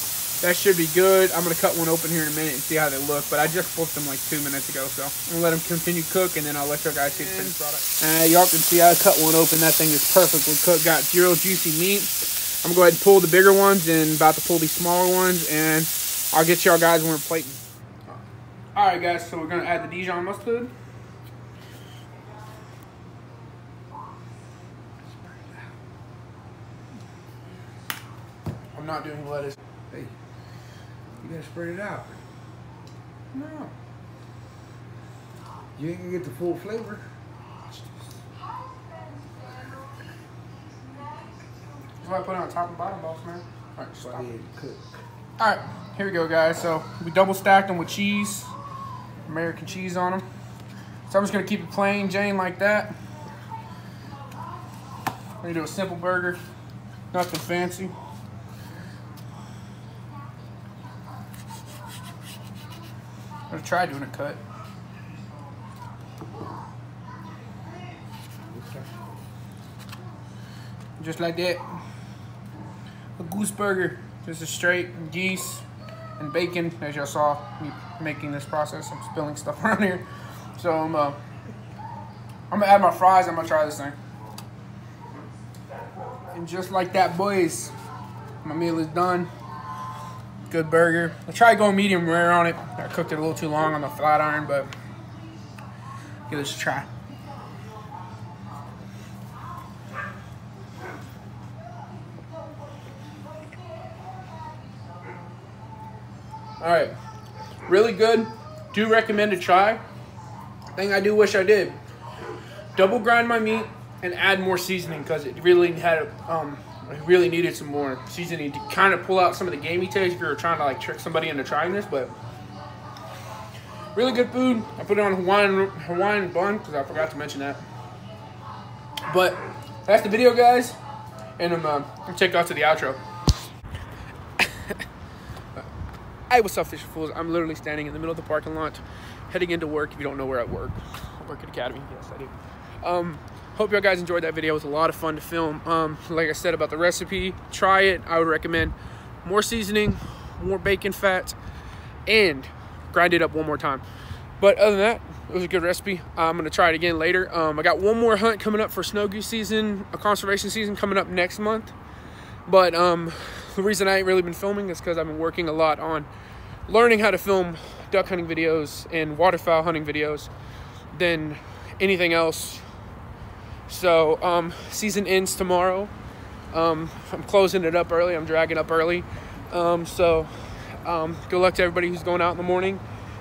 that should be good. I'm gonna cut one open here in a minute and see how they look. But I just flipped them like two minutes ago, so I'm gonna let them continue cook, and then I'll let you guys see the finished product. Uh, y'all can see I cut one open. That thing is perfectly cooked. Got zero juicy meat. I'm gonna go ahead and pull the bigger ones and about to pull these smaller ones, and I'll get y'all guys when we're plating. All right, guys. So we're gonna add the Dijon mustard. I'm not doing lettuce. Hey, you gotta spread it out. No. You ain't gonna get the full flavor. That's why I put it on top and bottom, boss man. All right, stop. Yeah, cook. All right, here we go, guys. So we double stacked them with cheese, American cheese on them. So I'm just gonna keep it plain Jane like that. We're gonna do a simple burger, nothing fancy. I'm gonna try doing a cut. Just like that. A goose burger. Just a straight geese and bacon, as y'all saw me making this process. I'm spilling stuff around here. So I'm, uh, I'm gonna add my fries. I'm gonna try this thing. And just like that, boys, my meal is done. Good burger. I tried going medium rare on it. I cooked it a little too long on the flat iron, but give this a try. All right, really good. Do recommend to try. Thing I do wish I did. Double grind my meat and add more seasoning because it really had um, really needed some more seasoning to kind of pull out some of the gamey taste if you were trying to like trick somebody into trying this. But really good food. I put it on Hawaiian Hawaiian bun because I forgot to mention that. But that's the video, guys, and I'm uh, gonna take off to the outro. Hey, what's up, Fisher Fools? I'm literally standing in the middle of the parking lot, heading into work. If you don't know where I work, I work at Academy. Yes, I do. Um, hope y'all guys enjoyed that video. It was a lot of fun to film. Um, like I said about the recipe, try it. I would recommend more seasoning, more bacon fat, and grind it up one more time. But other than that, it was a good recipe. I'm gonna try it again later. Um, I got one more hunt coming up for snow goose season, a conservation season coming up next month. But um, the reason I ain't really been filming is because I've been working a lot on learning how to film duck hunting videos and waterfowl hunting videos than anything else. So um, season ends tomorrow. Um, I'm closing it up early. I'm dragging up early. Um, so um, good luck to everybody who's going out in the morning.